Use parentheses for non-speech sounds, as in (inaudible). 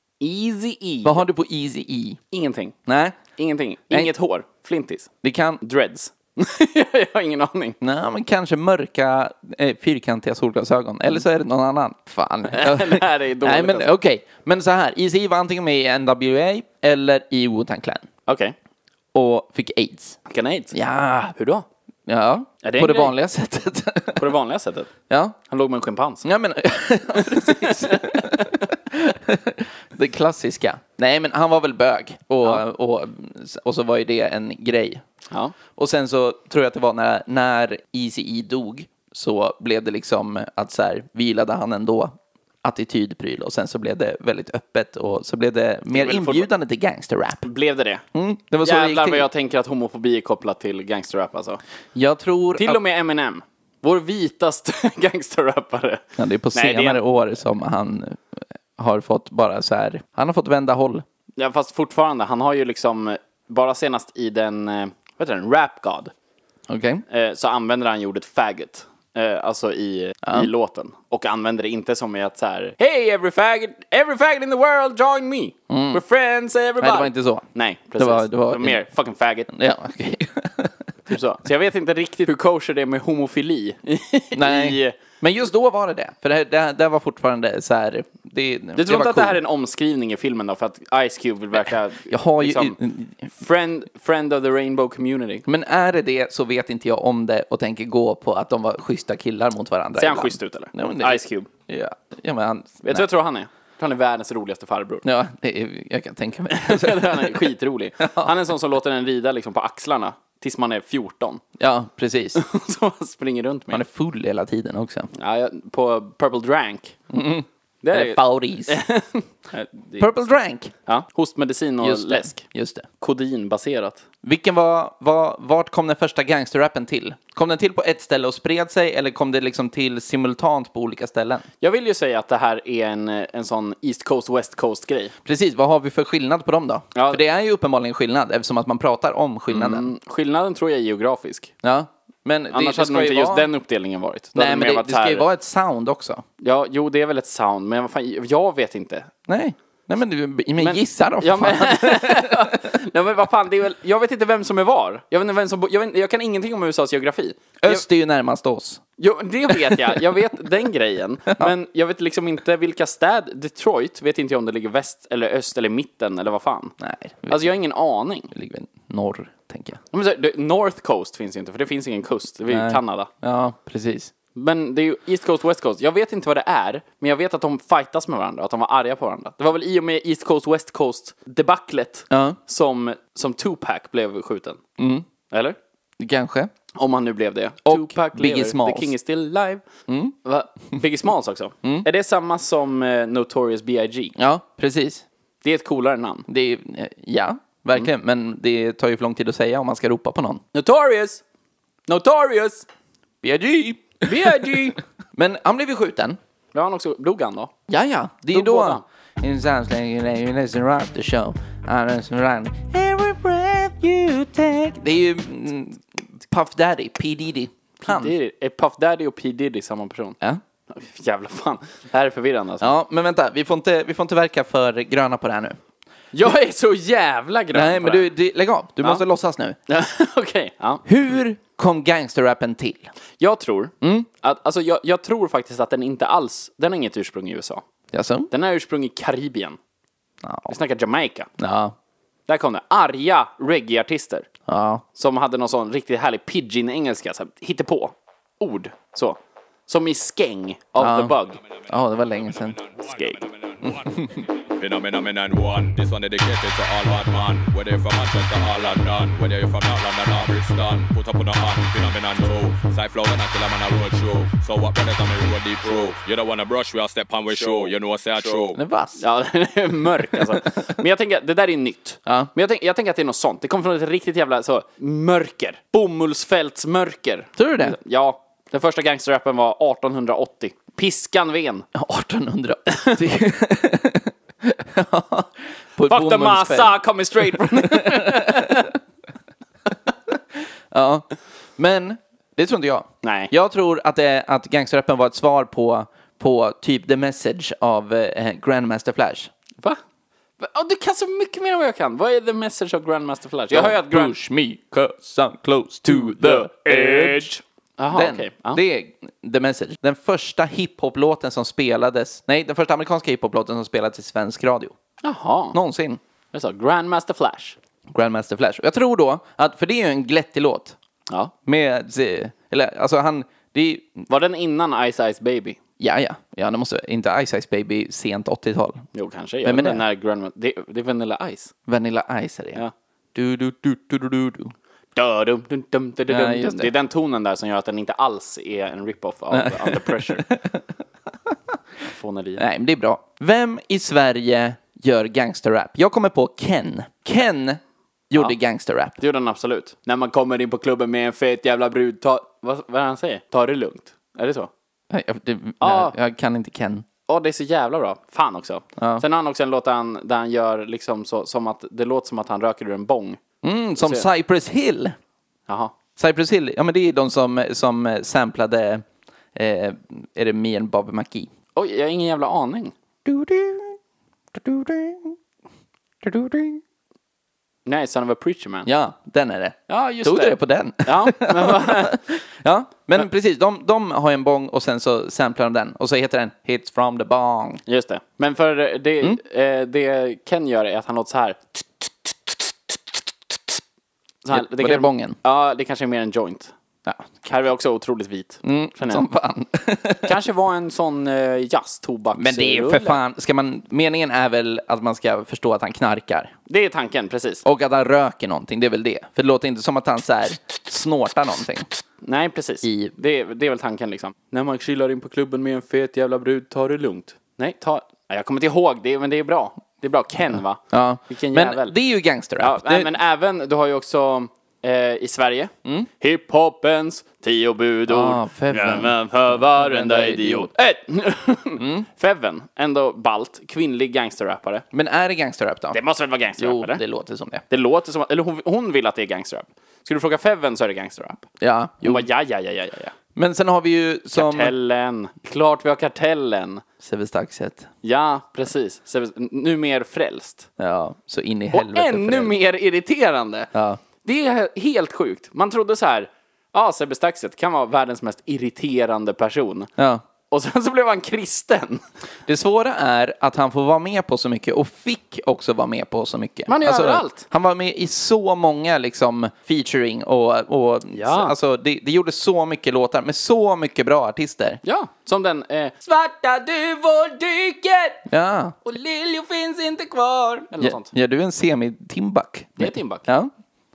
Easy E. Vad har du på Easy E? Ingenting. Nej, Ingenting. Nej. Inget hår. Flintis. det kan... Dreads. (laughs) jag har ingen aning. Nej, men kanske mörka, eh, fyrkantiga solglasögon. Eller så är det någon annan. (laughs) Fan. (laughs) Det här är dåligt. Nej, men alltså. okej. Men så här, Easy E var antingen med i NWA eller i Wu-Tang Clan. Okej. Och fick aids. Grenades. Ja, Hur då? ja. det är på en det grej. vanliga sättet. (laughs) På det vanliga sättet. ja. Han låg med en schimpans. Ja, men precis. (laughs) det klassiska. Nej, men han var väl bög. Och, och, och så var ju det en grej. Ja. Och sen så tror jag att det var när, när ECE dog så blev det liksom att så här, vi gillade han ändå attitydpryl och sen så blev det väldigt öppet och så blev det mer väl inbjudande till gangsterrap. Blev det det? Mm, det var så det gick Jävlar till. vad jag tänker att homofobi är kopplat till gangsterrap alltså. Jag tror Till att och med Eminem. Vår vitaste (laughs) gangsterrappare. ja, det är på Nej, det är- senare år som han eh, har fått bara så här, han har fått vända håll. Ja, fast fortfarande, han har ju liksom, eh, bara senast i den, eh, vad heter den, Rap God, Okej? eh, så använder han ju ordet faggot. eh, Alltså i, i låten. Och använder det inte som i att så här, Hey every faggot, every faggot in the world join me! We're friends everybody! Mm. Nej, det var inte så. Nej, precis. Det var- var, det var- mer fucking faggot. Ja, okej. Typ så. så jag vet inte riktigt hur kosher det är (laughs) med homofili. Nej. I, Men just då var det det. För det, här- det, här- det här var fortfarande så här... Det, Du tror var inte att det här är cool. en omskrivning i filmen då? För att Ice Cube vill verka... liksom Jag har ju... friend, friend of the rainbow community. Men är det det så vet inte jag om det och tänker gå på att de var schyssta killar mot varandra. Ser han ibland. schysst ut eller? Nej, men det- Ice Cube. Ja, ja men han... Vet du vad jag tror han är? Jag tror han är världens roligaste farbror. Ja, det är, jag kan tänka mig. (laughs) (laughs) han är skitrolig. Han är en sån som låter den rida liksom på axlarna tills man är (laughs) 14. ja, precis. Som han springer runt med. Han är full hela tiden också. Ja, jag- på Purple Drank. Det Mm-hmm. Eller är... eh, fauris. (laughs) det är- Purple Drank! Ja, hostmedicin och Just det. läsk. Just det. Kodinbaserat. Vilken var, var, vart kom den första gangsterrappen till? Kom den till på ett ställe och spred sig eller kom det liksom till simultant på olika ställen? Jag vill ju säga att det här är en, eh, en sån East Coast, West Coast-grej. Precis, vad har vi för skillnad på dem då? Ja. För det är ju uppenbarligen skillnad eftersom att man pratar om skillnaden. Skillnaden tror jag är geografisk. Ja. Men det, Annars det hade ska nog inte ju just vara... den uppdelningen varit. Då hade Nej, men mer det, varit det så ska ju här- vara ett sound också. Ja, jo, det är väl ett sound, men vad fan, jag vet inte. Nej, Nej men, du, men, gissa då. Ja, fan. men, (laughs) Nej, men vad fan, det är väl, jag vet inte vem som är var. Jag, vet inte vem som, bo- jag, vet, jag kan ingenting om USAs geografi. Öst är ju närmast oss. Jo, det vet jag. Jag vet (laughs) den grejen. Men jag vet liksom inte vilka städer. Detroit vet inte jag om det ligger väst eller öst eller mitten eller vad fan. Nej, vi Alltså jag har ingen aning. ligger väl norr, tänker jag. Men så, det- North Coast finns ju inte, för det finns ingen kust. Det är ju Kanada. Ja, precis. Men det är ju East Coast, West Coast. Jag vet inte vad det är, men jag vet att de fightas med varandra, att de var arga på varandra. Det var väl i och med East Coast, West Coast debaclet Ja. som, som Tupac blev skjuten. Eller? Kanske. Om han nu blev det. Och Tupac Biggie lever. Smalls. Mm. The King is still alive. Va? Biggie Smalls också. Är det samma som eh, Notorious B.I.G.? Ja, precis. Det är ett coolare namn. Det är, ja, Mm. verkligen. Men det tar ju för lång tid att säga om man ska ropa på någon. Notorious! Notorious! BRG! B.I.G. (laughs) Men han blev ju skjuten. Blev han också... Dog han då? Ja, ja, det är ju Då då. båda. In sounds like you lay- you listen right the show. I listen right every breath you take. Det är ju mm, Puff Daddy, P Diddy. Han. Det är, är Puff Daddy och P. Diddy samma person? Ja. Jävla fan. Det här är förvirrande alltså. ja, men vänta, vi får, inte, vi får inte verka för gröna på det här nu. Jag är så jävla grön Nej, på men det du, du lägg av. Du måste låtsas nu. här. (laughs) Okej. Ja. Hur kom gangsterrappen till? Jag tror Mm. att, alltså jag, jag tror faktiskt att den inte alls, den har inget ursprung i USA. Jaså? Den har ursprung i Karibien. Ja. Vi snackar Jamaica. Ja. Där kom det. Arga reggae-artister. Ja. Som hade någon sån riktigt härlig pidgin-engelska, så här, hittepå. Ord. Så. Som i Skeng av The Bug. Ja, det var länge sedan. Skeng. (laughs) Phenomenon one. This one dedicated to all hard man. Whether you're from Manchester, all hard none. Whether you're from North London or Brixton. Put up on the hand. Phenomenon two. Side flow and I kill 'em on a road show. So what brothers on the road deep row? You don't wanna brush, we all step on with show. You know what say I true. Den är vass. (laughs) Ja, den är mörk alltså. Men jag tänker, att det där är nytt. Ja. Men jag, tänk, jag tänker att det är något sånt. Det kommer från ett riktigt jävla så, mörker. Bomullsfältsmörker. Tror du det? Ja. Den första gangsterrappen var 1880. Piskan ven. 1880. Ja. På ett Fuck the bomullsfält. massa coming (laughs) straight from... Ja. Men det tror inte jag. Nej. Jag tror att, det, att gangsterrappen var ett svar på, på typ the message av eh, Grandmaster Flash. Va? Va? Ja, du kan så mycket mer än vad jag kan. Vad är the message of Grandmaster Flash? Jag hör ju att Grand... Push me cause I'm close to the edge. Jaha, Den, okej. Ja. Det är the message. Den första hiphop-låten som spelades, nej, den första amerikanska hiphop-låten som spelades i svensk radio. Jaha. Någonsin. Jag sa Grandmaster Flash. Grandmaster Flash. Och Jag tror då att, för det är ju en glättig låt. Ja. Med, eh, eller alltså han, det är Var den innan Ice Ice Baby? ja ja, ja det måste, inte Ice Ice Baby sent 80-tal. Jo, kanske. Jag Vem är vet inte det? När Grandma... det, det är Vanilla Ice. Vanilla Ice är det Ja. Du, du, du, du, du, du, du. Dum, dum, dum, dum, Ja, dum, just dum. det. Det är den tonen där som gör att den inte alls är en rip-off av Under (laughs) Pressure. Fånerier. Nej, men det är bra. Vem i Sverige gör gangsterrap? Jag kommer på Ken. Ken gjorde gangsterrap. Det gjorde han absolut. När man kommer in på klubben med en fet jävla brud, ta... Vad, vad är det han säger? Ta det lugnt. Är det så? Nej, Jag, det, Ah. nej, jag kan inte Ken. Ja, det är så jävla bra. Fan också. Sen har han också en låt där han, där han gör liksom så, som att det låter som att han röker ur en bong. Mm, som Cypress Hill. Jaha. Cypress Hill, ja men det är de som, som samplade, eh, är det Me and Bobby McGee? Oj, jag har ingen jävla aning. Du, du, du, du, du, du, du. Nej, Son of a Preacher Man. Ja, den är det. Ja, just Tog det. du det på den? Ja, (laughs) men vad- Ja, men precis. De, de har en bong och sen så samplar de den. Och så heter den Hits from the bong. just det. Men för det, Mm. eh, det Ken gör är att han låter så här. Så här Var det bongen? Ja, det kanske är mer en joint. Ja, Här är vi också otroligt vit. känner jag. som fan. (laughs) Kanske var en sån eh, (laughs) jazztobaksrulle. Men det är ju för fan, ska man, meningen är väl att man ska förstå att han knarkar. Det är tanken, precis. Och att han röker någonting, det är väl det. För det låter inte som att han så här snortar någonting. Nej, precis. I- Det, är- det är väl tanken liksom. När man chillar in på klubben med en fet jävla brud, ta det lugnt. Nej, ta... Ja, Jag kommer inte ihåg, det, men det är bra. Det är bra. Ken, va? Ja. Vilken men jävel. det är ju gangsterrap. Ja, Det- nej, men även, du har ju också eh, i Sverige, hiphopens tio budord. Mm. Ah, Feven. Ja, men för varenda idiot. Ett! (laughs) Mm. Feven, ändå balt, kvinnlig gangsterrappare. men är det gangsterrap då? Det måste väl vara jo, gangsterrappare? det låter som det. Det låter som att, eller hon, hon vill att det är gangsterrap. Skulle du fråga Feven så är det gangsterrap. Ja, Hon jo. bara ja, ja, ja, ja, ja, ja. Men sen har vi ju som... Kartellen. Klart vi har kartellen. Sävestaxet. Ja, precis. Så- Nu mer frälst. Ja, så in i Och helvete. ännu för det. mer irriterande. Ja. Det är he- helt sjukt. Man trodde så här, ja, Sebbe Staxet kan vara världens mest irriterande person. Ja. Och sen så blev han kristen. Det svåra är att han får vara med på så mycket och fick också vara med på så mycket. Alltså, Man är överallt. Han var med i så många liksom featuring och, och alltså, det, det gjorde så mycket låtar med så mycket bra artister. Ja, som den eh, svarta duvor dyker Ja. och liljor finns inte kvar. Eller något Ja, sånt. ja, du är en semi-Timbuk. Det är Timbuk. Ja.